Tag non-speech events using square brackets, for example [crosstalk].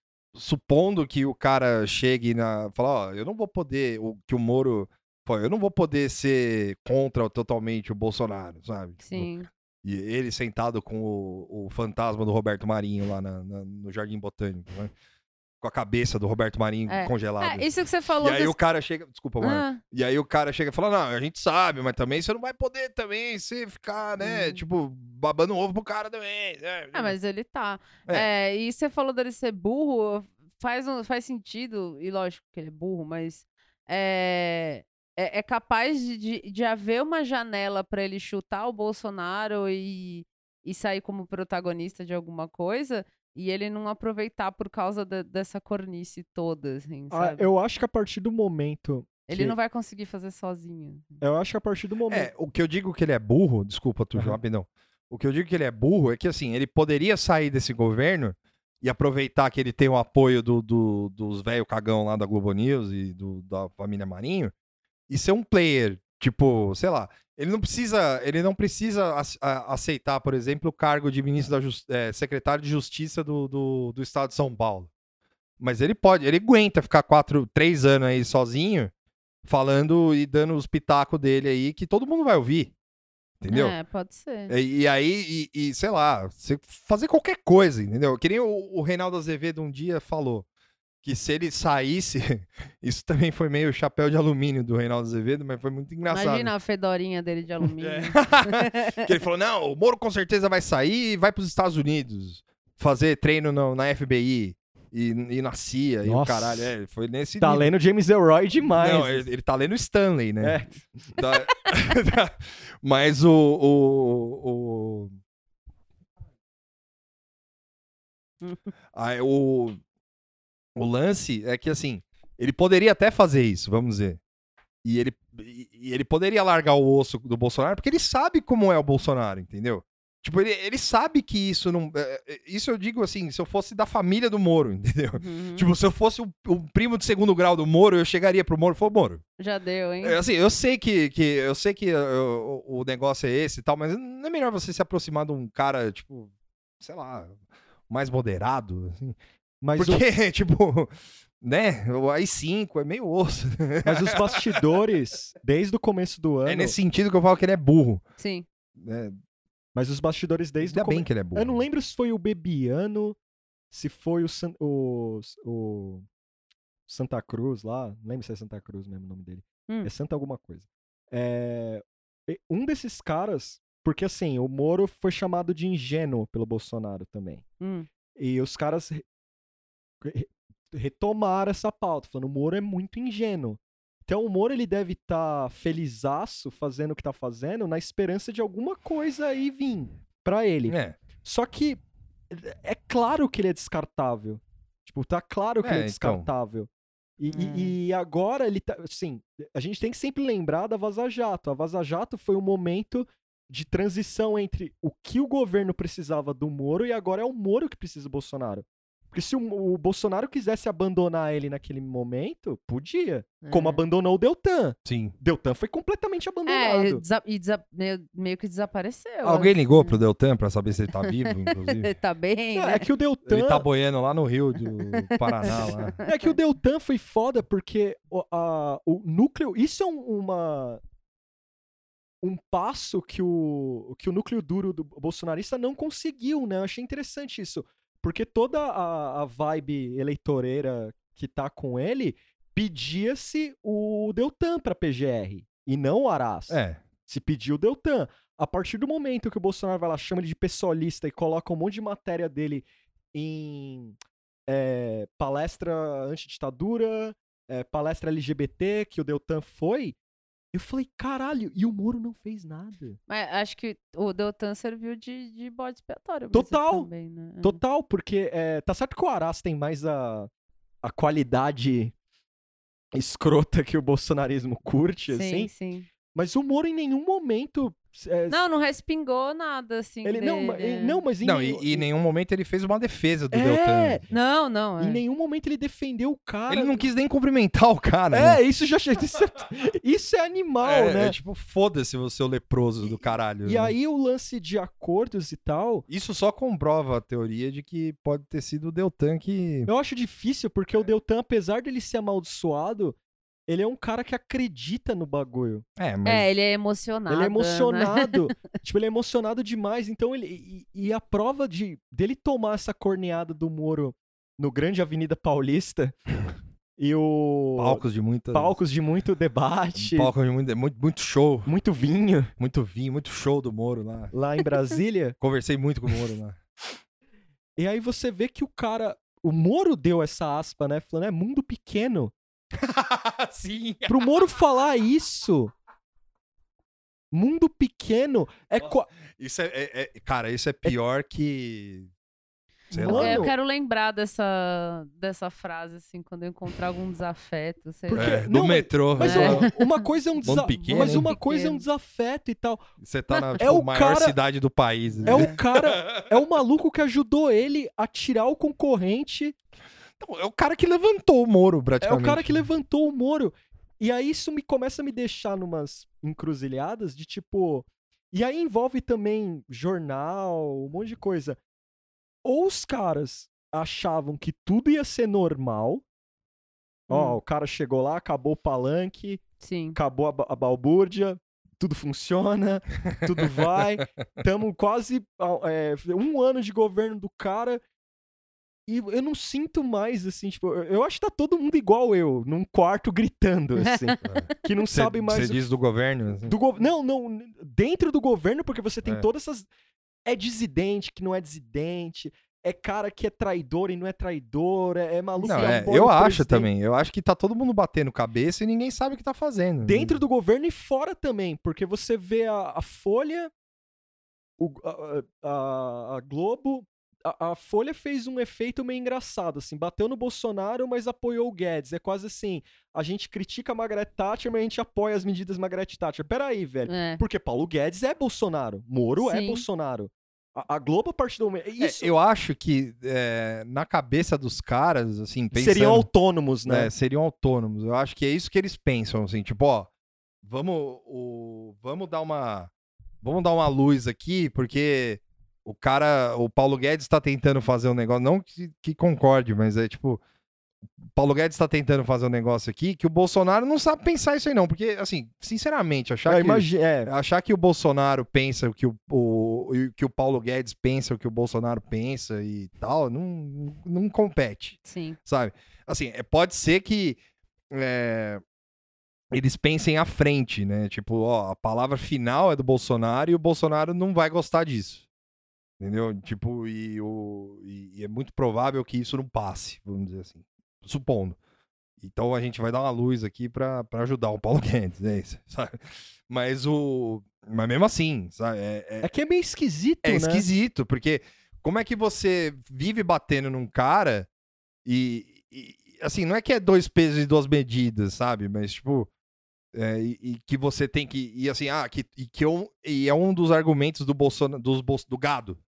Supondo que o cara chegue na. Falar, ó, eu não vou poder. O, que o Moro. Pô, eu não vou poder ser contra totalmente o Bolsonaro, sabe? Tipo, Sim. É, e ele sentado com o, o fantasma do Roberto Marinho lá na- na- no Jardim Botânico, né? Com a cabeça do Roberto Marinho É. congelada. É, isso que você e falou. aí né? dos- o cara chega. Desculpa, mano. Ah, E aí o cara chega e fala: Não, a gente sabe, mas também você não vai poder também você ficar, né? Hum. Tipo, babando ovo pro cara também. né? ah, mas ele tá. É. É, e você falou dele ser burro, faz, um- faz sentido, e lógico que ele é burro, mas é, é, é capaz de, de, de haver uma janela pra ele chutar o Bolsonaro e, e sair como protagonista de alguma coisa. E ele não aproveitar por causa da- dessa cornice toda, assim, Ah, sabe? eu acho que a partir do momento. Ele que- não vai conseguir fazer sozinho. Eu acho que a partir do momento. É, o que eu digo que ele é burro, desculpa, tu Aham. rapidão. O que eu digo que ele é burro é que assim, ele poderia sair desse governo e aproveitar que ele tem o apoio do, do- dos velho cagão lá da Globo News e do- da família Marinho e ser um player, tipo, sei lá, ele não precisa, ele não precisa ace- a- aceitar, por exemplo, o cargo de ministro da Jus- eh, secretário de Justiça do, do, do Estado de São Paulo. Mas ele pode, ele aguenta ficar quatro, três anos aí sozinho, falando e dando os pitacos dele aí, que todo mundo vai ouvir. Entendeu? É, pode ser. E, e aí, e, e, sei lá, você fazer qualquer coisa, entendeu? Que nem o, o Reinaldo Azevedo um dia falou que se ele saísse, [laughs] isso também foi meio chapéu de alumínio do Reinaldo Azevedo, mas foi muito engraçado. Imagina a fedorinha dele de alumínio. É. [laughs] [laughs] que ele falou: não, o Moro com certeza vai sair e vai para os Estados Unidos fazer treino na, na FBI e, e na CIA e o Nossa. caralho. É, foi nesse Tá nível. lendo James Elroy demais. Não, ele, ele tá lendo Stanley, né? É. Tá- [laughs] Mas o, o, o... Aí, o. O lance é que, assim, ele poderia até fazer isso, vamos dizer. E ele, e- e ele poderia largar o osso do Bolsonaro, porque ele sabe como é o Bolsonaro, entendeu? Tipo, ele, ele sabe que isso não. é- é- Isso eu digo assim, se eu fosse da família do Moro, [laughs] entendeu? Uhum. Tipo, se eu fosse o, o primo de segundo grau do Moro, eu chegaria pro Moro e falaria, Moro, Já deu, hein? é, assim, eu sei que, que eu sei que uh, o, o negócio é esse e tal, mas não é melhor você se aproximar de um cara, tipo, sei lá, mais moderado, assim. Mas, o- Porque, [laughs] tipo, né, o AI5 é meio osso. mas [laughs] os bastidores, desde o começo do ano. É nesse sentido que eu falo que ele é burro. Sim. Né? Mas os bastidores desde Ainda o começo. bem que ele é burro. Eu não lembro se foi o Bebiano, se foi o, San- o, o Santa Cruz lá. Não lembro se é Santa Cruz mesmo o nome dele. Hum. É Santa alguma coisa. É, e- um desses caras, porque assim, o Moro foi chamado de ingênuo pelo Bolsonaro também. Hum. E os caras re- re- retomaram essa pauta, falando o Moro é muito ingênuo. Então o Moro ele deve estar felizaço fazendo o que tá fazendo na esperança de alguma coisa aí vir pra ele. É, Só que é claro que ele é descartável. Tipo, tá claro que É, ele então. é descartável. E, e- Hum. e agora ele tá. Assim, a gente tem que sempre lembrar da Vaza Jato. A Vaza Jato foi um momento de transição entre o que o governo precisava do Moro e agora é o Moro que precisa do Bolsonaro. Porque se o, o Bolsonaro quisesse abandonar ele naquele momento, podia. É. Como abandonou o Deltan. Sim. Deltan foi completamente É, abandonado. ele desa- e desa- meio, meio que desapareceu. né? Alguém ligou pro Deltan pra saber se ele tá vivo, inclusive? [laughs] Ele tá bem, Não, né? é que o Deltan. Ele tá boiando lá no Rio do Paraná. Lá. [laughs] É que o Deltan foi foda porque o, a- o núcleo. Isso é um, uma. Um passo que o, que o núcleo duro do bolsonarista não conseguiu, né? Eu achei interessante isso. Porque toda a, a vibe eleitoreira que tá com ele pedia-se o Deltan pra PGR e não o Arás. É. Se pediu o Deltan. A partir do momento que o Bolsonaro vai lá, chama ele de pessoalista e coloca um monte de matéria dele em é, palestra antiditadura, é, palestra LGBT, que o Deltan foi, eu falei, caralho, e o Moro não fez nada. Mas acho que o Deltan serviu de, de bode expiatório. mesmo Total. Também, né? É. Total, porque é, tá certo que o Arás tem mais a, a qualidade escrota que o bolsonarismo curte, Sim, assim, sim. mas o Moro em nenhum momento... é, Não, não respingou nada, assim. ele, não, ma- dele, e- é. não, mas em Não, nenhum- e e em nenhum momento ele fez uma defesa do É, Deltan. Não, não. Em é. nenhum momento ele defendeu o cara. Ele não quis nem cumprimentar o cara. né? É, isso já isso [laughs] é, isso é animal, é, né? é tipo, foda-se você, o leproso do caralho. E né? aí o lance de acordos e tal, Isso só comprova a teoria de que pode ter sido o Deltan que. eu acho difícil porque É. o Deltan, apesar dele ser amaldiçoado, ele é um cara que acredita no bagulho. É, mas. É, ele é emocionado. ele é né? emocionado. [laughs] tipo, ele é emocionado demais. Então ele e, e a prova de dele tomar essa corneada do Moro no Grande Avenida Paulista e o Palcos de muita. palcos de muito debate, palcos de muito, muito, muito show, muito vinho muito vinho, muito show do Moro lá. lá em Brasília. Conversei muito com o Moro [laughs] lá. E aí você vê que o cara. O Moro deu essa aspa, né? Falando, é mundo pequeno. Ah, Sim. Pro Moro falar isso. Mundo pequeno é. Nossa, qua- Isso é, é- é- Cara, isso é pior que. Sei Mano, lá. É, eu quero lembrar dessa, dessa frase, assim, quando eu encontrar algum desafeto. Sei Porque- lá. É, no não, mas- metrô, Mas né? É. ó, uma coisa é um Mundo desafeto. pequeno, Mas hein? uma coisa é um Pequeno. desafeto e tal. Você tá na tipo, é o maior cara- cidade do país. É né? o cara. É o maluco que ajudou ele a tirar o concorrente. Não, é o cara que levantou o Moro, É o praticamente. cara que levantou o Moro. E aí isso me começa a me deixar numas encruzilhadas de tipo. E aí envolve também jornal, um monte de coisa. Ou os caras achavam que tudo ia ser normal. Ó, o cara chegou lá, acabou o palanque, Sim. acabou a, ba- a balbúrdia, tudo funciona, tudo vai. Tamo quase ah, é, um ano de governo do cara. E eu não sinto mais, assim, tipo, eu- eu acho que tá todo mundo igual eu, num quarto gritando, assim. que não Você- sabe mais. Você o- diz do governo? assim? do gov- Não, não, n- dentro do governo, porque você tem É. todas essas. É dissidente, que não é dissidente. É cara que é traidor e não é traidor. É, é maluco. Não, que é, apoia eu o acho presidente. também. Eu acho que tá todo mundo batendo cabeça e ninguém sabe o que tá fazendo. Dentro do governo e fora também, porque você vê a, a Folha, o- a, a- a Globo. A, a Folha fez um efeito meio engraçado, assim, bateu no Bolsonaro, mas apoiou o Guedes. É quase assim: a gente critica a Margaret Thatcher, mas a gente apoia as medidas Margaret Thatcher. Peraí, velho. É. Porque Paulo Guedes é Bolsonaro, Moro é Sim. Bolsonaro. A, a Globo, a partir do momento. É, Isso eu acho que é, na cabeça dos caras, assim, pensando... seriam autônomos, né? É, seriam autônomos. Eu acho que é isso que eles pensam, assim, tipo, ó, vamos, o, vamos dar uma, vamos dar uma luz aqui, porque o cara, o Paulo Guedes tá tentando fazer um negócio, não que, que concorde, mas é tipo, o Paulo Guedes tá tentando fazer um negócio aqui que o Bolsonaro não sabe pensar isso aí não, porque, assim, sinceramente, achar Ah, que... imagi- é, Achar que o Bolsonaro pensa o que o, o- o que o Paulo Guedes pensa, o que o Bolsonaro pensa e tal, não, não compete Sim. sabe? Assim, é, pode ser que é, eles pensem à frente, né? Tipo, ó, a palavra final é do Bolsonaro e o Bolsonaro não vai gostar disso. Entendeu? Tipo, e, o, e- e é muito provável que isso não passe, vamos dizer assim. Supondo. Então a gente vai dar uma luz aqui pra pra ajudar o Paulo [laughs] Guedes, é isso, sabe? Mas o. Mas mesmo assim, sabe? É- é- É que é meio esquisito, é né? esquisito, porque como é que você vive batendo num cara e, e- assim, não é que é dois pesos e duas medidas, sabe? Mas tipo, é, e, e que você tem que e assim, ah, que e que eu, e é um dos argumentos do Bolsonaro dos Bolso- do gado,